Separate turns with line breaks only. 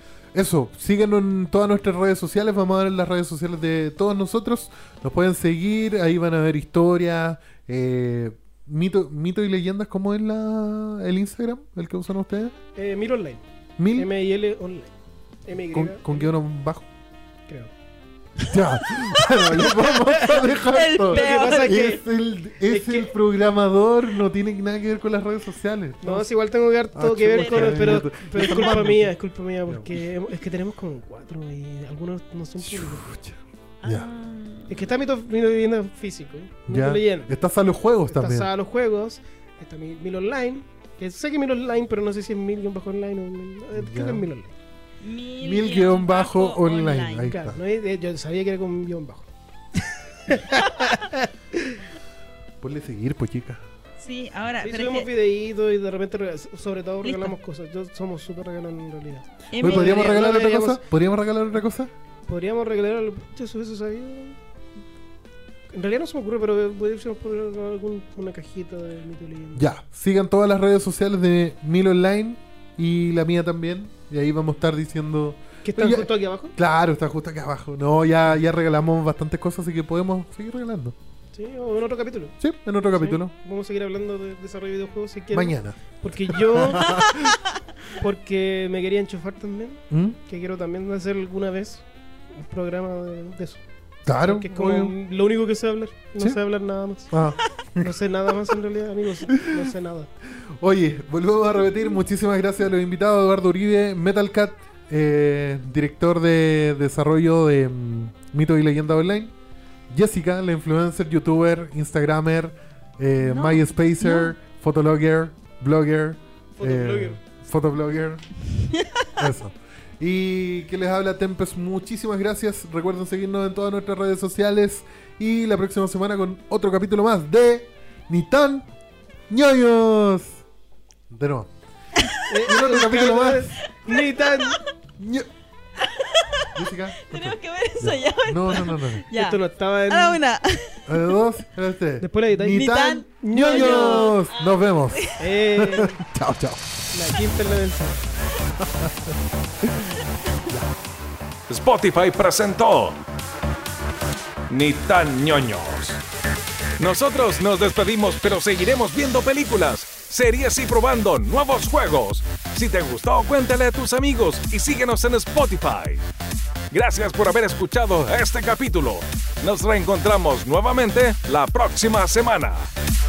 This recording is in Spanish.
Eso, síganos en todas nuestras redes sociales. Vamos a ver las redes sociales de todos nosotros. Nos pueden seguir, ahí van a ver historias, eh, mito, mito y leyendas. ¿Cómo es la, el Instagram? El que usan ustedes.
Eh, Mil online.
Mil
MIL online. MY.
con, con guión bajo.
Creo.
Ya, bueno, ya vamos a dejar
El
todo.
peor. Lo que
pasa es que-
Es el, es
es que-
el programador, no tiene nada que ver con las redes sociales.
No, si igual tengo que dar todo
Ah,
que ver
chuta,
con. Pero,
ya te-
pero es
ya pues. te
culpa
mando.
mía, es culpa mía, porque hemos- es que tenemos como cuatro y algunos no son públicos.
Chucha, Ya.
Ah.
Es que está mito, mito vivienda físico. Mito
ya.
leyenda.
Estás a los juegos
Está
también.
Sada los juegos. Está Mil, Mil Online. Que sé que Mil Online, pero no sé si es Mil guión bajo online. O mil, eh,
Ya.
creo que es Mil Online.
Mil,
Mil guión bajo online. Ahí
Claro,
está.
no, eh, yo sabía que era con un guión bajo.
Ponle seguir, pues chica.
Sí, ahora,
Sí,
Ah, pero
subimos
es que
videitos y de repente, rega- sobre todo,
Listo.
regalamos cosas. Yo, somos súper regalones en realidad.
M-
Oye, ¿Podríamos
Debería-
regalar
no
otra
deberíamos-
cosa? ¿Podríamos regalar otra cosa?
Podríamos regalar algo. Pucha, si hubiese sabido. En realidad no se me ocurre, pero podríamos poner algún- una cajita de mito y leyenda.
Ya, sigan todas las redes sociales de Mil Online y la mía también. Y ahí vamos a estar diciendo.
Que están
Oye,
justo aquí abajo.
Claro, está justo aquí abajo. No, ya, ya regalamos bastantes cosas, así que podemos seguir regalando.
Sí, o en otro capítulo.
Sí, en otro capítulo.
Sí, Vamos a seguir hablando de desarrollo de videojuegos si quieren.
Mañana.
Porque yo. porque me quería enchufar también.
¿Mm?
Que quiero también hacer alguna vez un programa de, de eso.
Claro.
Que es como
obvio.
lo único que sé hablar. No
Sí.
sé hablar nada más.
Ah.
No sé nada más en realidad, amigos. No sé nada.
Oye, volvemos a repetir. Muchísimas gracias a los invitados. Eduardo Uribe, Metal Cat, eh, director de desarrollo de mm, Mito y Leyenda Online. Jessica, la influencer, youtuber, instagramer, eh,
No,
myspacer, fotologger, blogger.
Fotoblogger.
eh, fotoblogger. Eso. Y que les habla Tempest. Muchísimas gracias. Recuerden seguirnos en todas nuestras redes sociales. Y la próxima semana con otro capítulo más de Ni tan ñoños. De nuevo.
Eh,
en otro capítulo más.
Ni tan.
Ño- Jessica.
tenemos
control.
que ver eso ya.
No, no, no, no.
Ya. Ah,
Esto no estaba en.
A la una.
A los dos, a los tres.
Después la editáis.
Ni tan
Ni tan
ñoños. Nos vemos.
Eh,
chao, chao.
la quinta es la del
Spotify presentó Ni tan ñoños. Nosotros nos despedimos, pero seguiremos viendo películas. series y probando nuevos juegos. Si te gustó, cuéntale a tus amigos y síguenos en Spotify. Gracias por haber escuchado este capítulo. Nos reencontramos nuevamente la próxima semana.